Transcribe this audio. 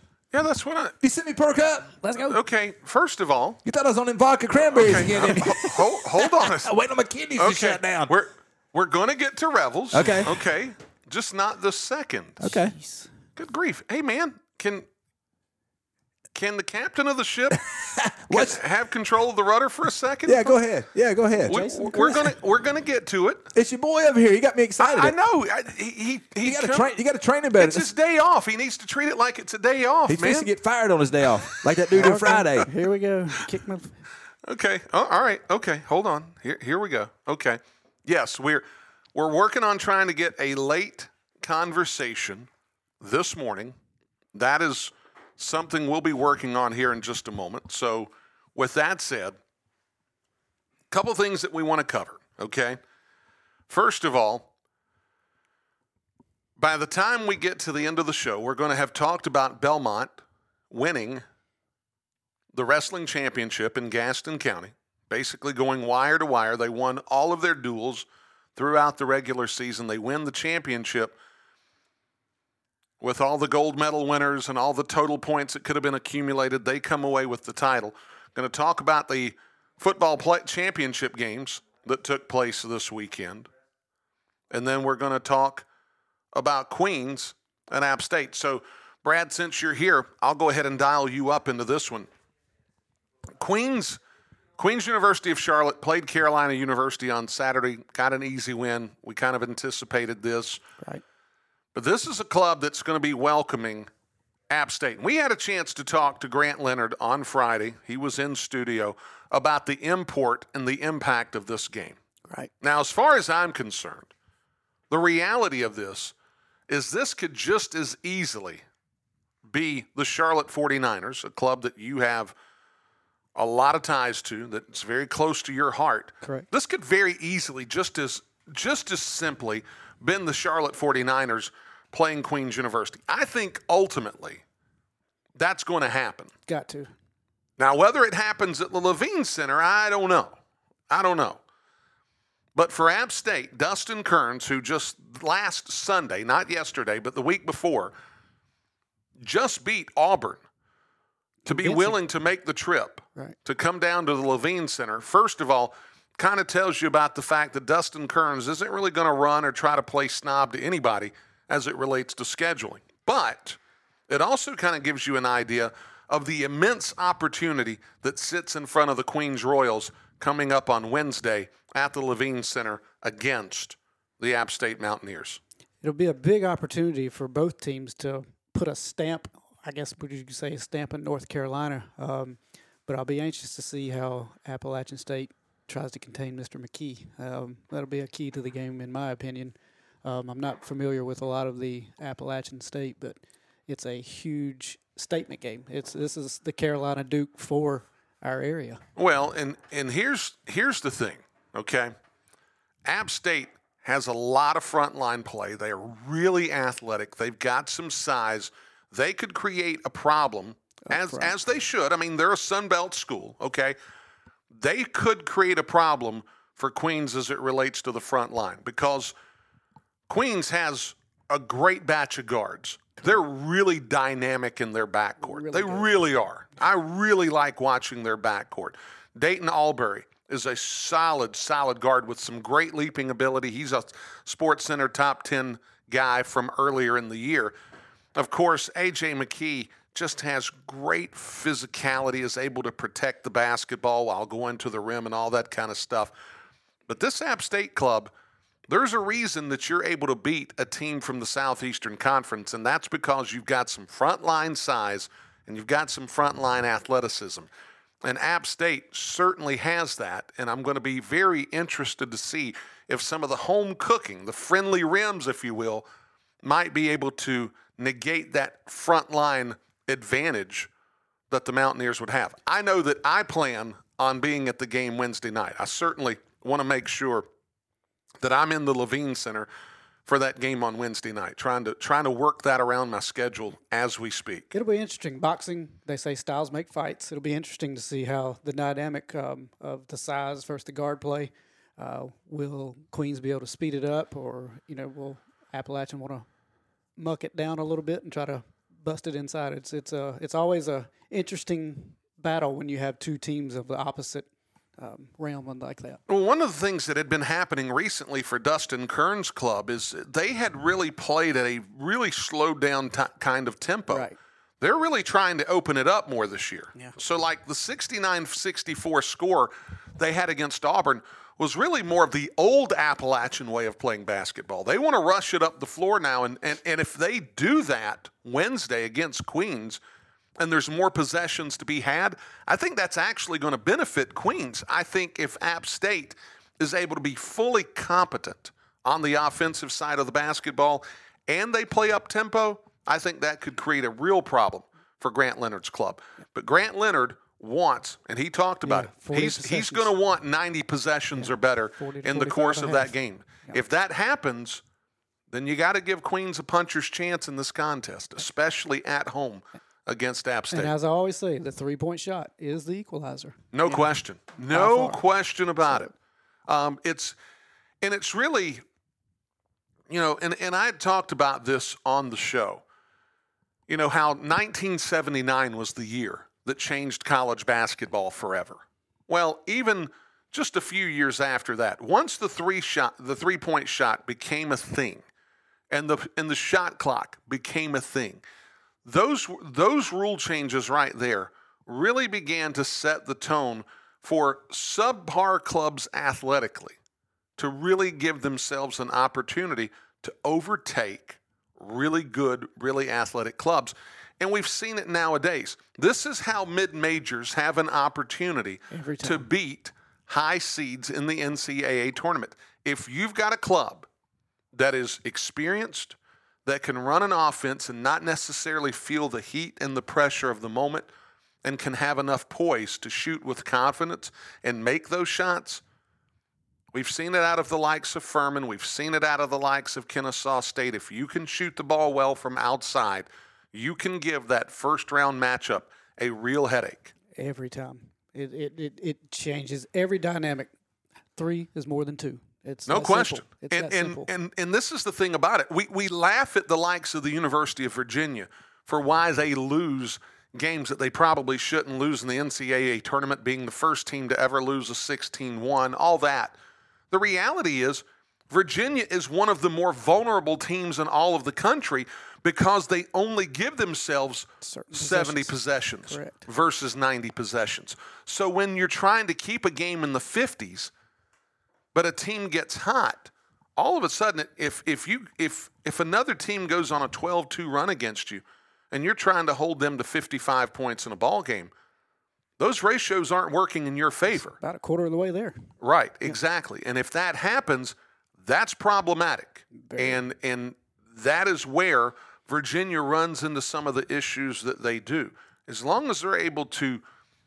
Yeah, that's what I. You see me perk up? Let's go. Okay, first of all, You thought I was on them vodka cranberries okay, again? didn't hold, hold on. a s- I'm waiting on my kidneys to shut down. we're we're gonna get to revels. Okay. Okay, just not the second. okay. Good grief! Hey, man, can can the captain of the ship What's- have control of the rudder for a second? Yeah, go ahead. Yeah, go ahead. We, we're gonna we're gonna get to it. It's your boy over here. You got me excited. I know. I, he he, he You got to train. You got to train him better. It's his day off. He needs to treat it like it's a day off, He's man. supposed to get fired on his day off, like that dude on Friday. Here we go. Kick my. Okay. Oh, all right. Okay. Hold on. Here, here we go. Okay. Yes, we're we're working on trying to get a late conversation this morning. That is something we'll be working on here in just a moment. So, with that said, a couple things that we want to cover. Okay. First of all, by the time we get to the end of the show, we're going to have talked about Belmont winning the wrestling championship in Gaston County, basically going wire to wire. They won all of their duels throughout the regular season. They win the championship with all the gold medal winners and all the total points that could have been accumulated. They come away with the title. Going to talk about the football championship games that took place this weekend. And then we're going to talk about Queens and App State. So, Brad, since you're here, I'll go ahead and dial you up into this one. Queens Queens University of Charlotte played Carolina University on Saturday, got an easy win. We kind of anticipated this. Right. But this is a club that's going to be welcoming App State. We had a chance to talk to Grant Leonard on Friday. He was in studio about the import and the impact of this game. Right. Now, as far as I'm concerned, the reality of this is this could just as easily be the Charlotte 49ers, a club that you have a lot of ties to, that's very close to your heart. Correct. This could very easily, just as just as simply, been the Charlotte 49ers playing Queens University. I think ultimately that's going to happen. Got to. Now, whether it happens at the Levine Center, I don't know. I don't know. But for App State, Dustin Kerns, who just last Sunday, not yesterday, but the week before, just beat Auburn to be willing to make the trip Right. to come down to the Levine Center, first of all, kind of tells you about the fact that Dustin Kerns isn't really going to run or try to play snob to anybody as it relates to scheduling. But it also kind of gives you an idea of the immense opportunity that sits in front of the Queens Royals coming up on Wednesday at the Levine Center against the App State Mountaineers. It'll be a big opportunity for both teams to put a stamp. I guess would you say a stamp in North Carolina. Um, but I'll be anxious to see how Appalachian State tries to contain Mr. McKee. Um, that'll be a key to the game, in my opinion. Um, I'm not familiar with a lot of the Appalachian State, but it's a huge statement game. It's this is the Carolina Duke for our area. Well, and and here's here's the thing, okay? App State has a lot of frontline play. They are really athletic. They've got some size. They could create a problem Oh, as as they should. I mean, they're a Sun Belt school, okay? They could create a problem for Queens as it relates to the front line because Queens has a great batch of guards. They're really dynamic in their backcourt. they really are. I really like watching their backcourt. Deyton Albury is a solid, solid guard with some great leaping ability. He's a Sports Center top 10 guy from earlier in the year. Of course, AJ McKee just has great physicality, is able to protect the basketball while going to the rim and all that kind of stuff. But this App State club, there's a reason that you're able to beat a team from the Southeastern Conference, and that's because you've got some frontline size and you've got some frontline athleticism. And App State certainly has that, and I'm going to be very interested to see if some of the home cooking, the friendly rims, if you will, might be able to negate that frontline advantage that the Mountaineers would have. I know that I plan on being at the game Wednesday night. I certainly want to make sure that I'm in the Levine Center for that game on Wednesday night, trying to trying to work that around my schedule as we speak. It'll be interesting. Boxing, they say styles make fights. It'll be interesting to see how the dynamic um, of the size versus the guard play. Uh, will Queens be able to speed it up, or you know, will Appalachian want to muck it down a little bit and try to bust it inside? It's it's a it's always a interesting battle when you have two teams of the opposite um, realm and like that. Well, one of the things that had been happening recently for Dustin Kerns' club is they had really played at a really slowed down t- kind of tempo. Right. They're really trying to open it up more this year. Yeah. So, like the 69 64 score they had against Auburn was really more of the old Appalachian way of playing basketball. They want to rush it up the floor now. And, and, and if they do that Wednesday against Queens, and there's more possessions to be had, I think that's actually going to benefit Queens. I think if App State is able to be fully competent on the offensive side of the basketball and they play up tempo, I think that could create a real problem for Grant Leonard's club. But Grant Leonard wants, and he talked about Yeah, it, he's, he's going to want 90 possessions or better in the course of that game. If that happens, then you got to give Queens a puncher's chance in this contest, especially at home against App State. And as I always say, the three point shot is the equalizer. No question. No question about it. Um, it's and it's really, you know, and, and I had talked about this on the show. You know, how 1979 was the year that changed college basketball forever. Well, even just a few years after that, once the three shot the three point shot became a thing and the and the shot clock became a thing, those those rule changes right there really began to set the tone for subpar clubs athletically to really give themselves an opportunity to overtake really good, really athletic clubs. And we've seen it nowadays. This is how mid majors have an opportunity to beat high seeds in the NCAA tournament. If you've got a club that is experienced, that can run an offense and not necessarily feel the heat and the pressure of the moment, and can have enough poise to shoot with confidence and make those shots. We've seen it out of the likes of Furman. We've seen it out of the likes of Kennesaw State. If you can shoot the ball well from outside, you can give that first round matchup a real headache. Every time. It, it, it, it changes every dynamic. Three is more than two. It's No question. It's And, and, and, and this is the thing about it. We, we laugh at the likes of the University of Virginia for why they lose games that they probably shouldn't lose in the NCAA tournament, being the first team to ever lose a 16 1, all that. The reality is, Virginia is one of the more vulnerable teams in all of the country because they only give themselves Certain 70 possessions. versus 90 possessions. So when you're trying to keep a game in the 50s, but a team gets hot, all of a sudden if if you if if another team goes on a 12-2 run against you and you're trying to hold them to 55 points in a ball game, those ratios aren't working in your favor. About a quarter of the way there. Right, exactly. And if that happens, that's problematic. And and that is where Virginia runs into some of the issues that they do. As long as they're able to